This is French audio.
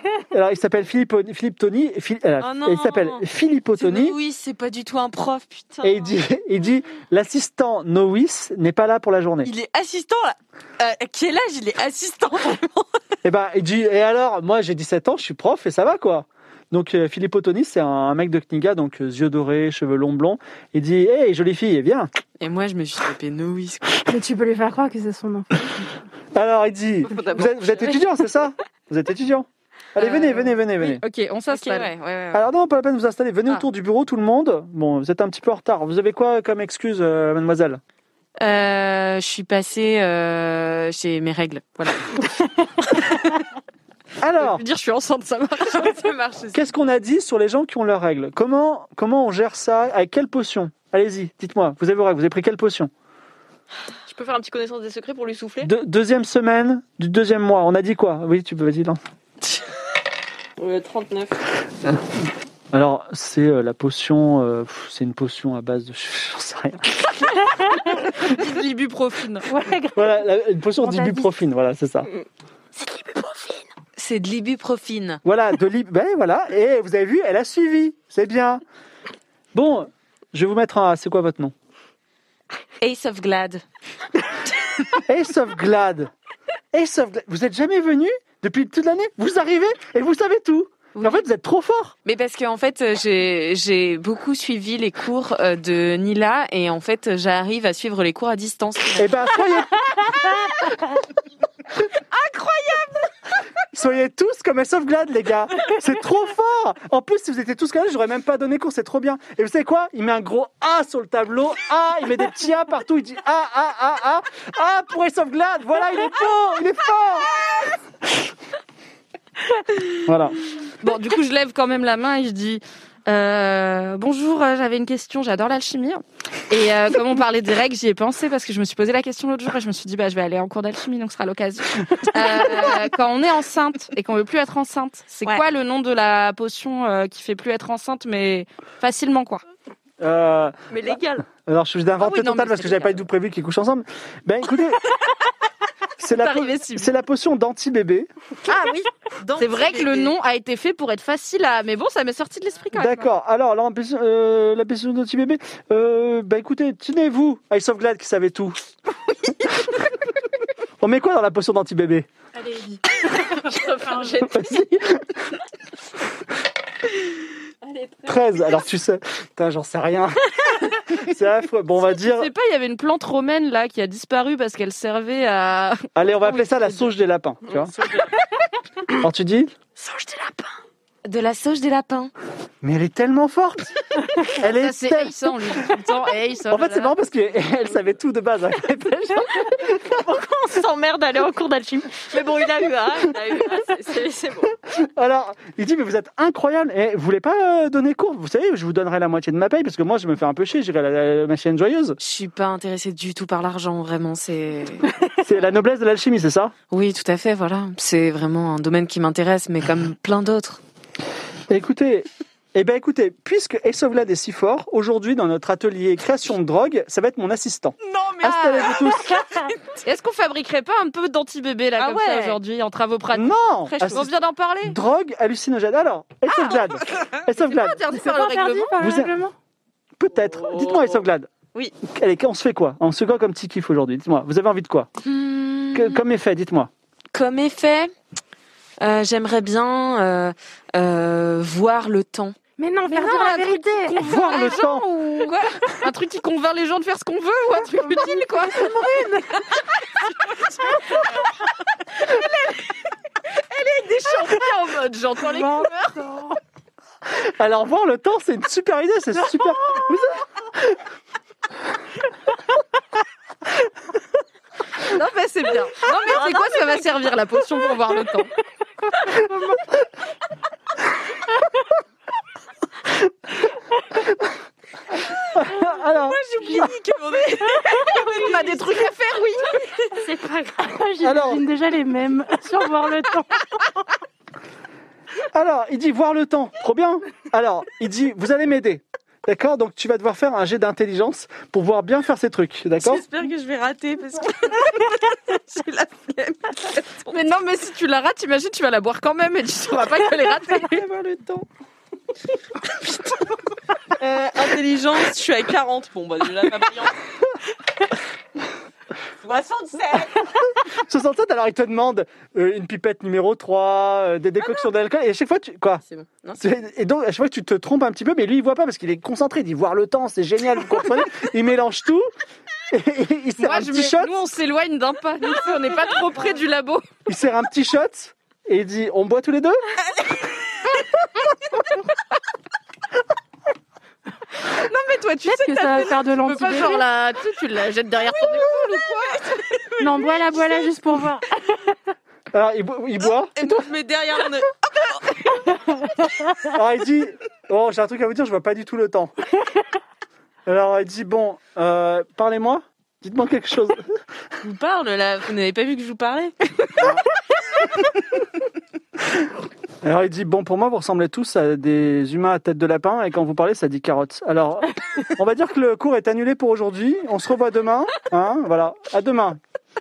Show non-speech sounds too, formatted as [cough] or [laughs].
alors il s'appelle Philippe, Philippe Tony. Phil- alors, Oh non. euh, il s'appelle Filippo Tony. Oui, c'est pas du tout un prof, putain. Et il dit, il dit l'assistant novice n'est pas là pour la journée. Il est assistant là. Euh, à quel âge il est assistant vraiment Et ben il dit et alors moi j'ai 17 ans, je suis prof et ça va quoi. Donc euh, Filippo Tony, c'est un, un mec de Kniga, donc euh, yeux dorés, cheveux longs blonds. Il dit hey jolie fille, viens. [laughs] Et moi, je me suis tapé Nois. Mais tu peux lui faire croire que c'est son enfant. Alors il dit Faut Vous d'abord- êtes, vous êtes étudiant, c'est [laughs] ça Vous êtes étudiant. Allez, Euh, venez, venez, venez, venez. Ok, on Ok, ouais, s'installe. ouais, ouais. Alors non, pas la peine de vous installer. Venez Ah. autour du bureau, tout le monde. Bon, vous êtes un petit peu en retard. Vous avez quoi comme excuse, euh, mademoiselle Euh, je suis passée euh, chez mes règles. Voilà. Je Euh, Alors, veux dire, je suis enceinte, ça marche. ça marche. aussi. qu'est-ce qu'on a dit sur les gens qui ont leurs règles Comment comment on gère ça Avec quelle potion Allez-y, dites-moi. Vous avez vos règles, Vous avez pris quelle potion Je peux faire un petit connaissance des secrets pour lui souffler De- Deuxième semaine du deuxième mois. On a dit quoi Oui, tu peux. Vas-y, lance. 39. Alors, c'est euh, la potion. euh, pff, c'est une potion à base de. [laughs] J'en sais rien. Petite L'ibuprofine. Ouais, grave. Voilà, la- une potion On t'a dit. d'ibuprofine. Voilà, c'est ça. C'est de l'ibuprofine. Voilà, de lib- ben voilà. Et vous avez vu, elle a suivi. C'est bien. Bon, je vais vous mettre un. C'est quoi votre nom Ace of Glad. Ace of Glad. Ace of Glad. Vous êtes jamais venu depuis toute l'année Vous arrivez et vous savez tout. Mais En fait, vous êtes trop fort. Mais parce qu'en fait, euh, j'ai j'ai beaucoup suivi les cours euh, de Nila et en fait, j'arrive à suivre les cours à distance. Eh ben, soyez. Incroyable Soyez tous comme Ace of Glad, les gars. C'est trop fort. En plus, si vous étiez tous comme là, j'aurais même pas donné cours. C'est trop bien. Et vous savez quoi Il met un gros A sur le tableau. A, il met des petits A partout. Il dit A, A, A, A. A pour Ace of Glad. Voilà, il est beau. Il est fort. Voilà. Bon, du coup, je lève quand même la main et je dis euh, Bonjour, euh, j'avais une question, j'adore l'alchimie. Et euh, comme on parlait des règles, j'y ai pensé parce que je me suis posé la question l'autre jour et je me suis dit bah, Je vais aller en cours d'alchimie, donc ce sera l'occasion. Euh, quand on est enceinte et qu'on veut plus être enceinte, c'est Ouais. quoi le nom de la potion euh, qui fait plus être enceinte, mais facilement, quoi Euh, Mais légal. Alors, je suis Ah oui, d'inventer non, total mais parce c'est que j'avais pas légal. du tout prévu qu'ils couchent ensemble. Ben écoutez, [laughs] c'est la, po- arrivé si vite. c'est la potion d'anti-bébé. Ah oui. C'est vrai que le nom a été fait pour être facile à. Mais bon, ça m'est sorti de l'esprit quand même. D'accord. Alors, la potion, euh, la potion d'anti-bébé. Euh, ben écoutez, tenez-vous, Ice of Glad qui savait [laughs] tout. On met quoi dans la potion d'anti-bébé Allez, [laughs] Ellie. Vas-y. 13. Alors, tu sais. Putain, j'en sais rien. [laughs] c'est affreux. Bon, on va dire. Je sais pas, il y avait une plante romaine là qui a disparu parce qu'elle servait à. Allez, on va appeler ça la sauge des lapins. Tu vois Alors, tu dis De la sauge des lapins. Mais elle est tellement [laughs] forte Elle Ça, est, c'est telle- Ace, hein, on lui dit tout le temps. Ace, oh En là fait, c'est là. marrant parce qu'elle savait tout de base. hein. [laughs] On s'emmerde d'aller en cours d'alchimie. Mais bon, il a eu un, il a eu un, c'est- c'est- c'est bon. Alors, il dit, mais vous êtes incroyable. Et vous voulez pas euh, donner cours Vous savez, je vous donnerai la moitié de ma paye parce que moi, je me fais un peu chier. J'irai à la, la- ma chaîne joyeuse. Je suis pas intéressée du tout par l'argent, vraiment. C'est C'est la noblesse de l'alchimie, c'est ça oui, tout à fait. Voilà, c'est vraiment un domaine qui m'intéresse, mais [laughs] comme plein d'autres. Écoutez, eh ben écoutez, puisque Esovlad est si fort, aujourd'hui, dans notre atelier création de drogue, ça va être mon assistant. Non mais Installez-vous [laughs] tous. Est-ce qu'on fabriquerait pas un peu d'anti-bébé là Ah comme ouais. ça aujourd'hui en travaux pratiques Non Très chaud. On Assist- vient d'en parler Drogue hallucinogène. Alors, Esovlad. Esovlad, Interdit Ah, C'est par pas Oh. le interdit règlement. par le Vous êtes- règlement peut-être. Dites-moi, Esovlad. Oui. Allez, on se fait quoi On se fait quoi comme petit kiff aujourd'hui Dites-moi, vous avez envie de quoi Hmm. Que- Comme effet, dites-moi. [laughs] Comme effet, euh, j'aimerais bien euh, euh, voir le temps. Mais non, viens non, dire la un truc vérité. Voir le temps. Ah, Ou quoi [laughs] un truc qui convainc les gens de faire ce qu'on veut ou un truc utile quoi [laughs] Elle est avec des champignons en mode j'entends les Non. Alors voir le temps, c'est une super idée, c'est super. Vous savez- Non mais c'est bien. Ah, Non mais c'est quoi ça va servir la potion pour voir le [laughs] temps Alors, [laughs] On a des trucs à faire oui. C'est pas grave. Alors- J'imagine déjà les [laughs] mêmes sur voir le temps. alors, il dit voir le temps, trop bien. Alors, il dit vous allez m'aider. D'accord Donc tu vas devoir faire un jet d'intelligence pour pouvoir bien faire ces trucs. D'accord J'espère que je vais rater parce que j'ai la flemme. Mais non, mais si tu la rates, imagine, tu vas la boire quand même et tu sauras pas qu'elle est [laughs] ratée. le temps. Euh, intelligence, je suis à 40. Bon, bah déjà, pas brillant. [laughs] 67 67, alors il te demande euh, une pipette numéro 3, euh, des Ah décoctions d'alcool, et à chaque fois tu. Quoi C'est bon. Non, c'est- C'est- Et donc, à chaque fois que tu te trompes un petit peu, mais lui, il voit pas parce qu'il est concentré, il dit voir le temps, c'est génial, vous comprenez Il mélange tout, et il sert Moi, un je petit mets- shot, Nous, on s'éloigne d'un pas. Nous, on n'est pas trop près du labo. il sert un petit shot, et il dit on boit tous les deux [laughs] Mais toi, tu Peut-être que ça va faire de peux pas l'antibiotique. genre la, tu, sais, tu la jettes derrière ton épaule ou quoi Non, bois-la, bois-la juste pour voir. Alors, il, bo- il Oh. boit, Et donc, je mets derrière mon oeil. alors il dit oh, j'ai un truc à vous dire, je vois pas du tout le temps. Alors, il dit bon, euh, parlez-moi, dites-moi quelque chose. Je vous parle là, vous n'avez pas vu que je vous parlais Alors, il dit bon, pour moi, vous ressemblez tous à des humains à tête de lapin, et quand vous parlez, ça dit carotte. Alors, on va dire que le cours est annulé pour aujourd'hui, on se revoit demain, hein, voilà, à demain.